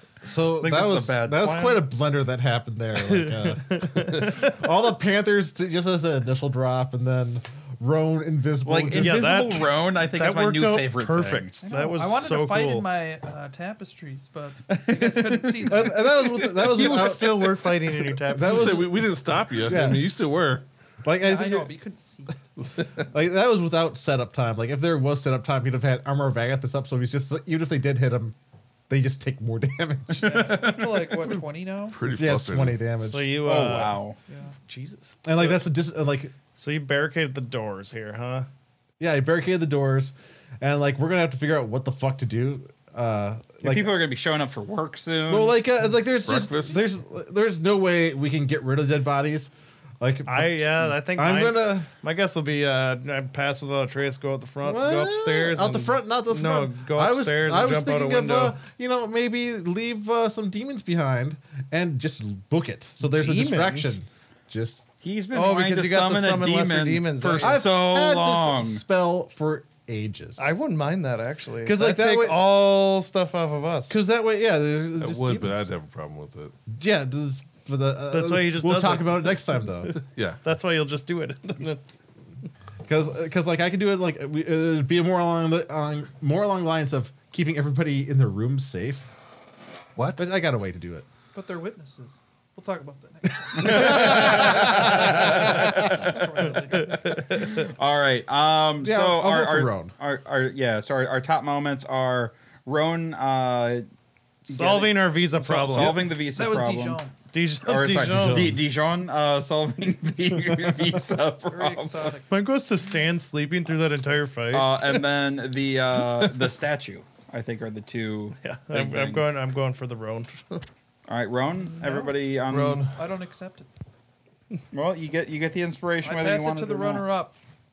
So Think that this is a was bad that was plan. quite a blender that happened there. Like, uh, all the Panthers t- just as an initial drop, and then Roan invisible. Like just, Yeah, Invisible that- Roan, I think That is my worked new out favorite. thing. perfect. That was I wanted so to fight cool. in my uh, tapestries, but you guys couldn't see them. and that was with- that was you without- still were fighting in your tapestry. That I was- say we, we didn't stop you. Yeah. I mean, you still were. like I I think know, it- but you couldn't see. Like that was without setup time. Like if there was setup time, he'd have had armor of Agath this up. So he's just even if they did hit him, they just take more damage. It's up to like what twenty now? Pretty yeah, it's twenty frustrating. damage. So you. Oh Uh, wow! Yeah. Jesus. and like So- that's a dis- uh, like So you barricaded the doors here, huh? yeah, he barricaded the doors, and like we're gonna have to figure out what the fuck to do. Uh, Like, like people are gonna be showing up for work Um, soon. well, like uh, like there's just Breakfast. there's there's no way we can get rid of dead bodies. Like I yeah, I think I'm my, gonna- My guess will be uh, I pass without a trace, go out the front, go Well, upstairs, out the and- front, not the no, front. go upstairs and jump out a window. of uh, you know maybe leave uh, some demons behind and just book it. So there's Demons? a distraction. Just he's been Oh, trying to because you got summon the a summon lesser demon demons, for right? I've so had long. this spell for ages. I wouldn't mind that actually, 'Cause, like, That'd that take way- all stuff off of us. because that way, yeah, there's I just would, but I'd demons. have a problem with it. yeah. this- for the, uh, That's why he just We'll does talk it. about it next time though, Yeah. That's why you'll just do it. because like I could do it like we- it'd be more along the on more along the lines of keeping everybody in their room safe. What? But I got a way to do it. But they're witnesses. We'll talk about that next. All right. Um. Yeah, so I'll- I'll our, vote for our, Roan. our our yeah. Sorry. Our top moments are Roan. Uh, solving our visa sol- problem. solving the visa That was problem. Dijon. Dijon. Or Dijon. sorry, Di- Dijon uh, solving the visa Very problem. exotic. Mine goes to Stan sleeping through that entire fight. Um, Uh, and then the uh, the statue. I think are the two. yeah, big I'm, I'm things. going. I'm going for the Rhone. All right, Roan. Everybody on. Roan. I don't accept it. Well, you get you get the inspiration I whether pass you it want to the or not. runner up.